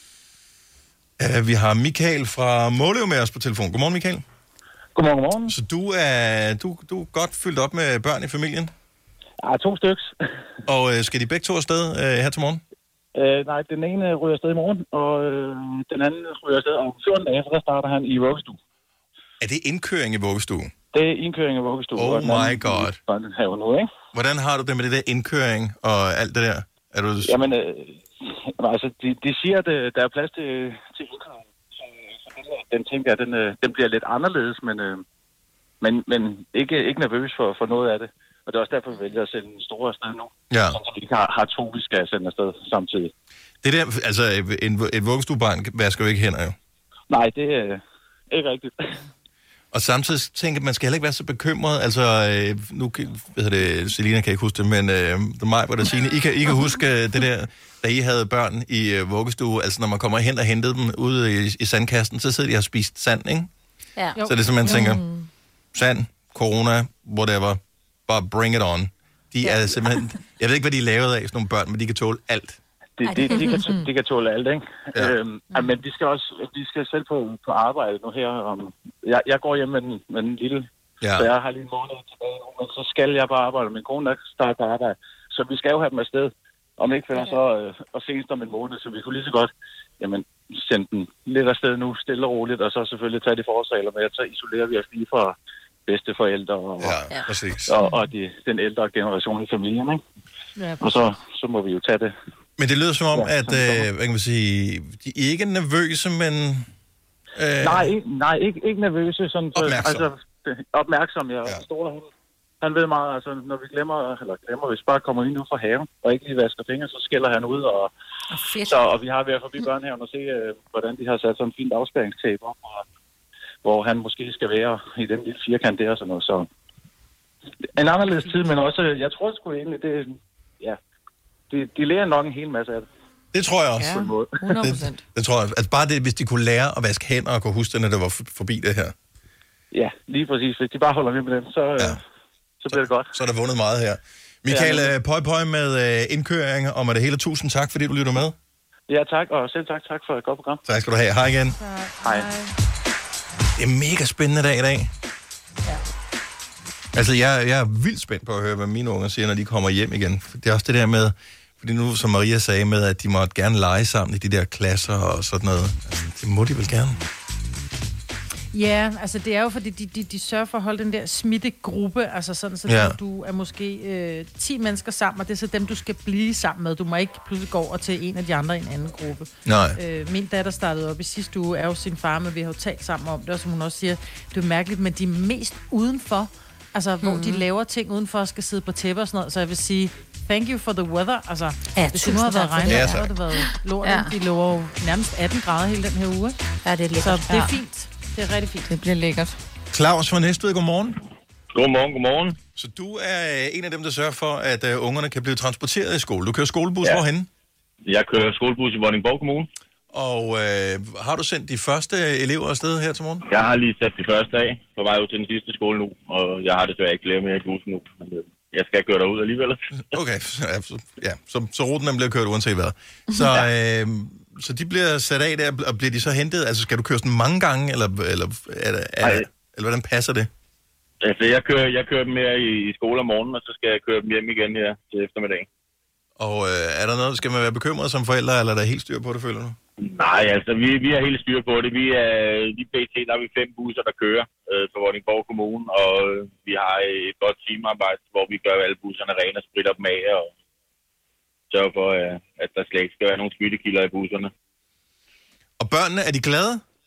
øh, vi har Michael fra Måløv med os på telefon. Godmorgen, Michael. Godmorgen, godmorgen. Så du er, du, du er godt fyldt op med børn i familien? Ja, to styks. Og øh, skal de begge to afsted øh, her til morgen? Øh, nej, den ene ryger afsted i morgen, og øh, den anden ryger afsted om 14 dage, for der starter han i vuggestue. Er det indkøring i vuggestue? Det er indkøring af vuggestue. Oh og den anden my god. i Børnehaven nu, ikke? Hvordan har du det med det der indkøring og alt det der? Er du... Jamen, øh, jamen, altså, de, de siger, at øh, der er plads til, til indkøring. Så, så den, der- den tænker jeg, den, øh, den bliver lidt anderledes, men, øh, men, men ikke, ikke nervøs for, for noget af det. Og det er også derfor, vi vælger at sende den store afsted nu. Ja. Så vi ikke har, har to, vi skal sende afsted samtidig. Det der, altså en, et vuggestuebarn vasker jo ikke hænder jo. Nej, det er øh, ikke rigtigt. Og samtidig tænker jeg, at man skal heller ikke være så bekymret. Altså, øh, nu kan- hvad hedder det, Selina kan ikke huske det, men øh, det mig, hvor der Signe. I kan, I kan huske øh, det der, da I havde børn i øh, vuggestue. Altså, når man kommer hen og hentede dem ude i, i sandkasten, så sidder de og har spist sand, ikke? Ja. Jo. Så det er sådan, man tænker, sand, corona, whatever, bare bring it on. De er simpelthen, jeg ved ikke, hvad de er lavet af, sådan nogle børn, men de kan tåle alt. det, det, det, kan, tå- det kan tåle alt, ikke? Ja. Øhm, ej, men vi skal også vi skal selv på, på arbejde nu her. Om, jeg, jeg går hjem med den, med den lille, Ja. ja. så jeg har lige en måned tilbage nu, men så skal jeg bare arbejde, og min kone er starte på arbejde. Så vi skal jo have dem afsted, om ikke finder så, øh, og senest om en måned, så vi kunne lige så godt jamen, sende den lidt afsted nu, stille og roligt, og så selvfølgelig tage de forholdsregler med, at så isolerer vi os lige fra bedsteforældre og, ja, og, og de, den ældre generation i familien, ikke? Ja, Og så, så må vi jo tage det Men det lyder som om, ja, at, øh, hvad kan man sige, de er ikke nervøse, men... Øh, Nej, ikke, nej, ikke, ikke nervøse. Sådan, så- Opmærksom. Altså, det- opmærksom, jeg ja. stoler hende. Han ved meget, altså når vi glemmer, eller glemmer, hvis vi bare kommer ind ud fra haven, og ikke lige vasker fingre, så skælder han ud, og, så, og vi har været forbi børnehaven og se, øh, hvordan de har sat sådan en fint afspæringstape op, og, hvor han måske skal være i den lille firkant der og sådan noget. Så en anderledes tid, men også, jeg tror sgu egentlig, det, ja, de, de lærer nok en hel masse af det. Det tror jeg også. På en måde. Det, det tror jeg. Altså bare det, hvis de kunne lære at vaske hænder og kunne huske det, når det var f- forbi det her. Ja, lige præcis. Hvis de bare holder ved med dem, så, ja. så bliver det godt. Så er der vundet meget her. Michael, ja, pøj pøj med øh, indkøring og med det hele. Tusind tak, fordi du lytter med. Ja, tak, og selv tak, tak for et godt program. Tak skal du have. Hej igen. Hej. Det er en mega spændende dag i dag. Ja. Altså, jeg, jeg er vildt spændt på at høre, hvad mine unger siger, når de kommer hjem igen. Det er også det der med, fordi nu, som Maria sagde med, at de måtte gerne lege sammen i de der klasser og sådan noget. Altså, det må de vel gerne. Ja, altså det er jo, fordi de, de, de sørger for at holde den der smittegruppe, altså sådan, så Ja. ja. du er måske øh, 10 mennesker sammen, og det er så dem, du skal blive sammen med. Du må ikke pludselig gå over til en af de andre i en anden gruppe. Nej. Øh, min datter startede op i sidste uge, er jo sin far, men vi har jo talt sammen om det, og som hun også siger, det er mærkeligt, men de er mest udenfor, altså hvor Mhm. mm-hmm. de laver ting udenfor og skal sidde på tæpper og sådan noget, så jeg vil sige, thank you for the weather, altså Ja, hvis det nu havde tusind været tak for regnet, det. Ja, så tak. havde det været lort, ja. de lover jo nærmest 18 grader hele den her uge. ikke? Ja, det Så er lækkert. det er Ja. fint. Det er rigtig fint. Det bliver lækkert. Claus fra Næstved, godmorgen. Godmorgen, godmorgen. Så du er øh, en af dem, der sørger for, at øh, ungerne kan blive transporteret i skole. Du kører skolebus ja. hvorhen? Jeg kører skolebus i Vordingborg Kommune. Og øh, har du sendt de første elever afsted her til morgen? Jeg har lige sat det første af på vej ud til den sidste skole nu, og jeg har desværre ikke flere mere i bussen nu. Men, øh, Jeg skal køre derud alligevel. Okay, ja, så, ja, så, så ruten den bliver kørt uanset hvad. Så, øh, så de bliver sat af der, og bliver de så hentet? Altså, skal du køre sådan mange gange, eller, eller, er, der- er, er, eller hvordan passer det? Altså, jeg kører, jeg kører dem her i, i skole om morgenen, og så skal jeg køre dem hjem igen her til eftermiddag. Og øh, er der noget, skal man være bekymret som forældre, eller er der helt styr på det, føler du? Nej, altså, vi, vi har helt styr på det. Vi er, lige pt. der er vi fem busser, der kører øh, for Vordingborg Kommune, og øh, vi har et godt teamarbejde, hvor vi gør alle busserne rene og spritter dem af, og sørger for, øh, at der slet ikke skal være nogen smittekilder i busserne. Og børnene, er de glade?